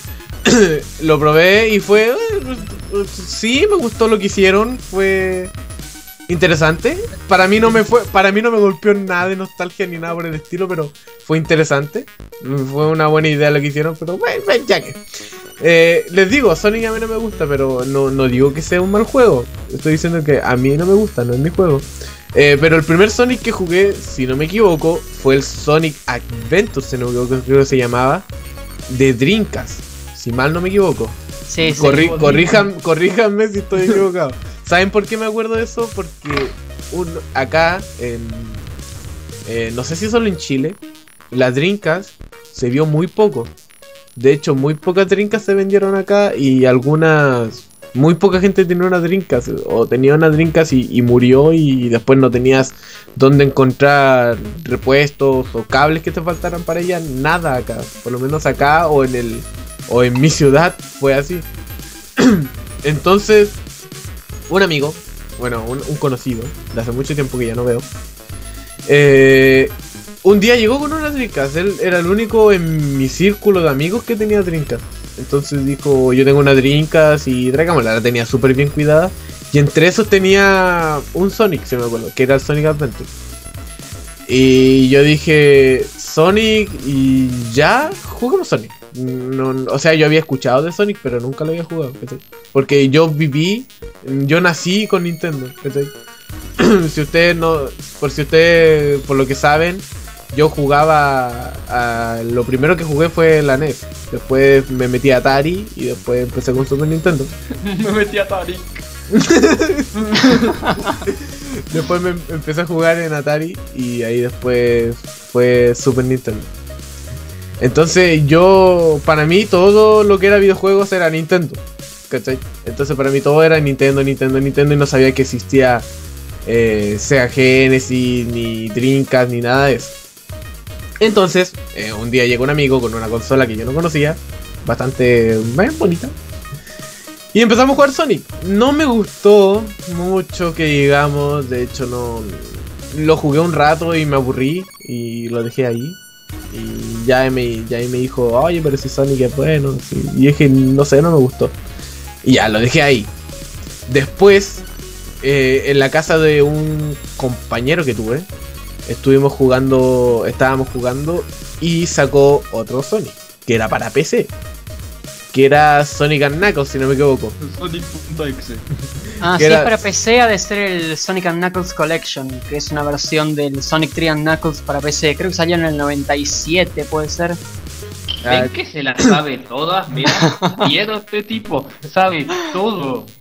lo probé y fue. eh, Sí, me gustó lo que hicieron. Fue interesante. Para mí no me fue. Para mí no me golpeó nada de nostalgia ni nada por el estilo, pero fue interesante. Fue una buena idea lo que hicieron, pero bueno, ya que. Eh, les digo, Sonic a mí no me gusta, pero no, no digo que sea un mal juego. Estoy diciendo que a mí no me gusta, no es mi juego. Eh, pero el primer Sonic que jugué, si no me equivoco, fue el Sonic Adventure, creo que se llamaba, de Dreamcast, si mal no me equivoco. Sí, sí. Corri- sí. corrijan- corríjanme si estoy equivocado. ¿Saben por qué me acuerdo de eso? Porque un- acá, en, eh, no sé si solo en Chile, la Dreamcast se vio muy poco. De hecho, muy pocas Dreamcast se vendieron acá y algunas Muy poca gente tenía una Dreamcast. O tenía una Dreamcast y, y murió y después no tenías dónde encontrar repuestos o cables que te faltaran para ella. Nada acá. Por lo menos acá o en el o en mi ciudad fue así. Entonces, un amigo, bueno, un, conocido, de hace mucho tiempo que ya no veo, eh, un día llegó con una Dreamcast. Él era el único en mi círculo de amigos que tenía Dreamcast. Entonces dijo, yo tengo una Dreamcast y tráigamela, la tenía súper bien cuidada. Y entre esos tenía un Sonic, si me acuerdo, que era el Sonic Adventure. Y yo dije, Sonic y ya, jugamos Sonic. No, o sea, yo había escuchado de Sonic, pero nunca lo había jugado. ¿cachai? Porque yo viví, yo nací con Nintendo. ¿cachai? si ustedes no, por si ustedes, por lo que saben, yo jugaba, a- lo primero que jugué fue la NES. Después me metí a Atari y después empecé con Super Nintendo. Me metí a Tari. Después me empecé a jugar en Atari y ahí después fue Super Nintendo. Entonces yo, para mí todo lo que era videojuegos era Nintendo. ¿Cachai? Entonces para mí todo era Nintendo, Nintendo, Nintendo y no sabía que existía eh, Sega Genesis, ni Dreamcast, ni nada de eso. Entonces, eh, un día llegó un amigo con una consola que yo no conocía, bastante eh, bonita. Y empezamos a jugar Sonic. No me gustó mucho que digamos, de hecho no lo jugué un rato y me aburrí y lo dejé ahí. Y ya me, ya me dijo, oye, pero si Sonic es bueno. sí". Y dije, no sé, no me gustó. Y ya, lo dejé ahí. Después, eh, en la casa de un compañero que tuve, estuvimos jugando, estábamos jugando y sacó otro Sonic, que era para PC. Que era Sonic and Knuckles, si no me equivoco. Sonic.exe. Ah, sí, era- es para PC, ha de ser el Sonic and Knuckles Collection, que es una versión del Sonic 3 and Knuckles para PC. Creo que salió en el 97, puede ser. Ah, ¿Ven que se las sabe todas? Mira, quiero este tipo, sabe todo.